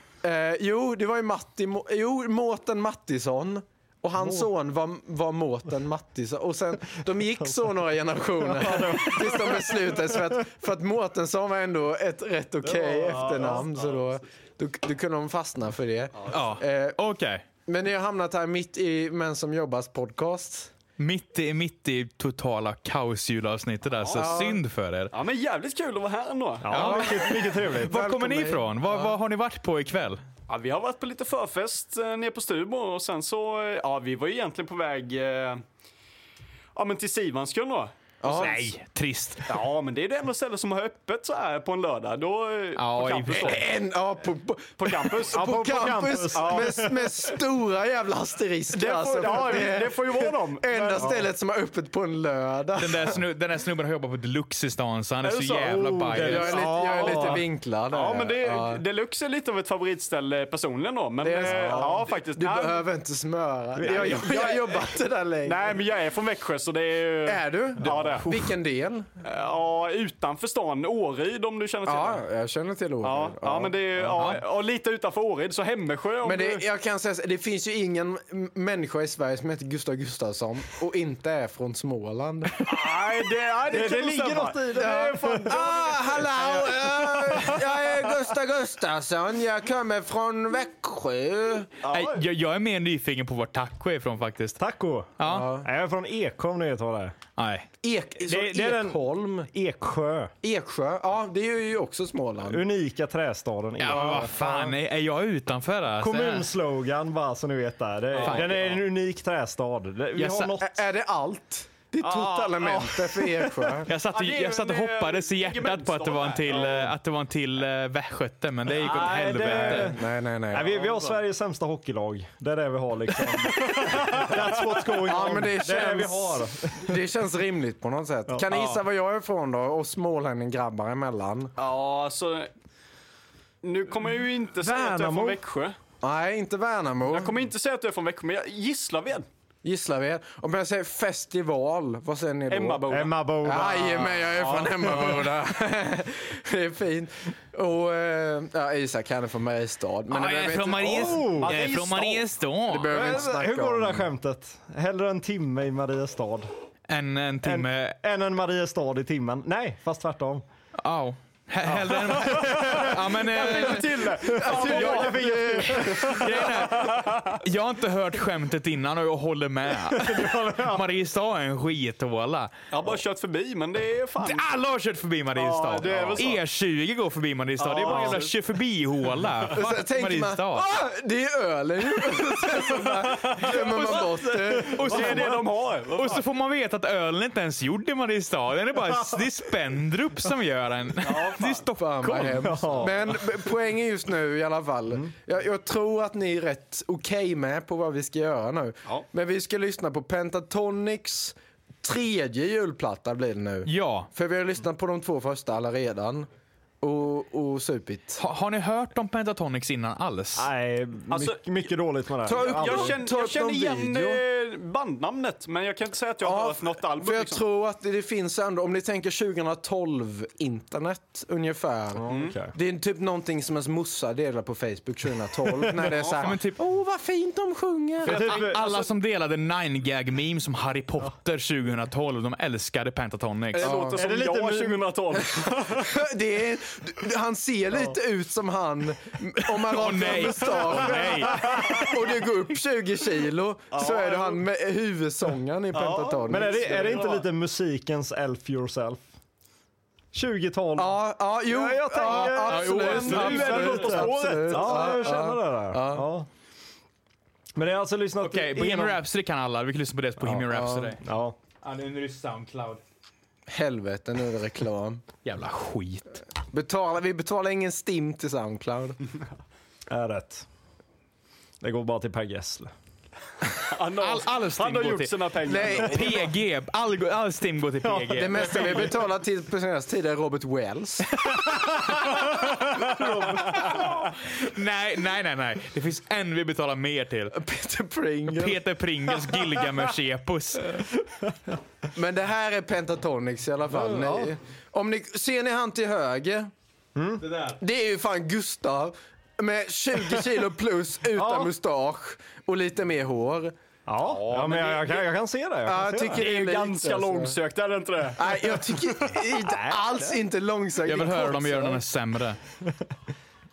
Eh, jo, det var ju Matti, Mo- jo, Mårten Mattisson. Och hans son var, var Mårten Mattisson. Och sen, de gick så några generationer tills de beslutades för att, för att Mårtensson var ändå ett rätt okej efternamn. Så då Då, då kunde de fastna för det. Ja. Eh, Okej. men ni har hamnat här mitt i Män som jobbas podcast. Mitt i, mitt i totala kaosjulavsnittet där, så synd för er. Ja, men jävligt kul att vara här ändå. Ja. Ja, mycket, mycket trevligt. Var kommer Välkomna ni hit. ifrån? Vad vad har ni varit på ikväll? vi har varit på lite förfest eh, nere på Stubor och sen så, eh, ja, vi var ju egentligen på väg, eh, ja men till Sivanskull då. Ja. Nej, trist. Ja, men det är det enda stället som har öppet så här på en lördag. Då, eh, på Ja, i och för campus då. sig. En, ja, på, på, På campus. på, på campus, campus, ja. Med, med stora jävla asterisker. Det får, ja, det, det får ju vara dem. alltså, Enda stället som har öppet på en lördag. Den där, snu, den där snubben har jobbat på Deluxe i stan, så han är, Är så, det så? jävla Oh, biased. det Jag är lite, jag är Ja. lite vinklad. Ja, men det, Ja. Deluxe är lite av ett favoritställe personligen då. Men Det är så. eh, ja, faktiskt. Du nej, behöver inte smöra. Jag, jag, jag har jobbat det där länge. nej, men jag är från Växjö så det är ju... Är du? Ja, det är jag. Vilken del? Ja, utanför stan. Åryd om du känner till Ja, det. jag känner till ordet. Ja, ja, men det är ja, Ja. och lite utanför Åryd, så Hemmesjö om Men det, du... jag kan säga så, det finns ju ingen m- människa i Sverige som heter Gustav Gustafsson och inte är från Småland. Nej, det, nej, det, Det, kan det nog ligger stämma. något i det. Ja. ah, hallå! eh, jag är Gustav Gustafsson. Jag kommer från Växjö. Nej, jag, jag är mer nyfiken på var Taco är ifrån faktiskt. Taco. Ja. Nej, Jag är från Ekholm, ni vet vad det är. Nej. Ek, så det är den- Ekholm. Eksjö. Eksjö. Ja, det är ju också Småland. Unika trästaden. Ja, men vad fan, är, är jag utanför? Alltså? Kommunslogan bara så ni vet där. Det, Fan. den är en unik trästad. Det- Vi Jag sa- har något... Ä- Är det allt? Det är totalementet för Eksjö. Jag satt, Ja, det är jag satt och ju med hoppades i hjärtat på att det var en till, eh, att det var en till eh, västgöte, men det gick åt Nej, det- helvete. Nej, nej, Nej, vi, vi har Sveriges sämsta hockeylag. Det är det vi har liksom. That's what's going Ja, on. men det det är det vi känns- har. Det känns rimligt på något sätt. Kan ni gissa var jag är ifrån då? Och smålänning grabbar emellan? Ja, så... Nu kommer jag ju inte säga att jag är Värnamo. från Växjö. Nej, inte Värnamo. Jag kommer inte säga att jag är från Växjö, men jag Gislaved. Gislaved. Om jag säger festival, vad säger ni då? Emmaboda. Emma Boda. Jajamän, jag är från Emmaboda. det är fint. Och eh, ja, Isak, han är från Mariestad. Men det Ja, jag behöver är från inte- Maries- Oh! jag är från det Mariestad. behöver vi inte snacka Hur går det där om. skämtet? Hellre en timme i Mariestad. En, en Än, timme... än en Mariestad i timmen. Nej, fast tvärtom. Au. He- Hellre än... Ja, men, eh, Till det! jag, Grejen är, jag har inte hört skämtet innan och jag håller med. Mariestad är en skithåla. Jag har bara kört förbi, men det är fan... Alla har kört förbi Mariestad. Ja, det är väl så. E20 går förbi Mariestad. Det är bara en jävla kör förbi-håla. Och sen Fuck tänker man, Mariestad. ah, det är ölen ju. Och sen så bara glömmer man bort det. Och så, Det är det de har. och så får man veta att ölen inte ens gjord i Mariestad. Den är bara, det är Spendrup som gör den. det är Fan vad Stockholm. hemskt. Ja. Men b- poängen just nu i alla fall. Jag, jag tror att ni är rätt okej med på vad vi ska göra nu. Ja. Men vi ska lyssna på Pentatonics tredje julplatta blir det nu. Ja. För vi har lyssnat på de två första alla redan. Och, och supit. Ha, har ni hört om Pentatonix innan alls? Nej, mycket, Alltså, mycket dåligt med det här. Ta upp- Ja, Jag Aldrig. känner, Ta upp jag känner någon igen video. eh, bandnamnet, men jag kan inte säga att jag har hört något album. för jag liksom. tror att det, det finns ändå, om ni tänker 2012 internet ungefär. okej. Det är typ någonting som ens morsa delar på Facebook 2012 när det är så Ja, här, men typ- åh vad fint de sjunger. Det är typ- alltså- Alla som delade 9gag memes som Harry Potter 2012, de älskade Pentatonix. Det låter som Är det lite jag min- 2012. Det är, han ser lite ut som han om man rakar Åh nej! Åh mustaschen nej! och det går upp 20 kilo så är det han med huvudsångaren i Pentatonix. Men är det, är det inte vara. lite musikens Elf yourself? 2012. Ja, ja, jo, Ja, jag tänker- ja, Ja, absolut. jo, nu är det absolut, På spåret. absolut. Ja, jag känner ja. det där. Ja. Men det har alltså lyssnat Okej, igenom- Bohemian Rhapsody kan alla. Vi kan lyssna på det på Bohemian Rhapsody. Ja. Ja, nu är det Soundcloud. Helvete, nu är det reklam. Jävla skit. Betala, vi betalar ingen STIM till Soundcloud. Mm. är rätt. Det går bara till Per Gessle. Han All, har, all Stim han har går gjort till sina pengar. Nej, PG. All, all Stim går till PG. det mesta Mm. vi betalar till på senaste tid är Robert Wells. Nej, nej, nej, nej. Det finns en vi betalar mer till. Peter Pringle. Peter Pringles Gilgamesh epos. Men det här är Pentatonix i alla fall. Ni, om ni, ser ni han till höger? Mm. Det är ju fan Gustav med 20 kilo plus utan Ja. mustasch och lite mer hår. Ja, ja, men, jag, jag, kan, jag kan se det. Jag kan Ja, jag se tycker det. det Det är är ju likt, ganska alltså. långsökt, är det inte det? Nej, jag tycker inte alls inte långsökt. Jag vill höra dem göra den här sämre.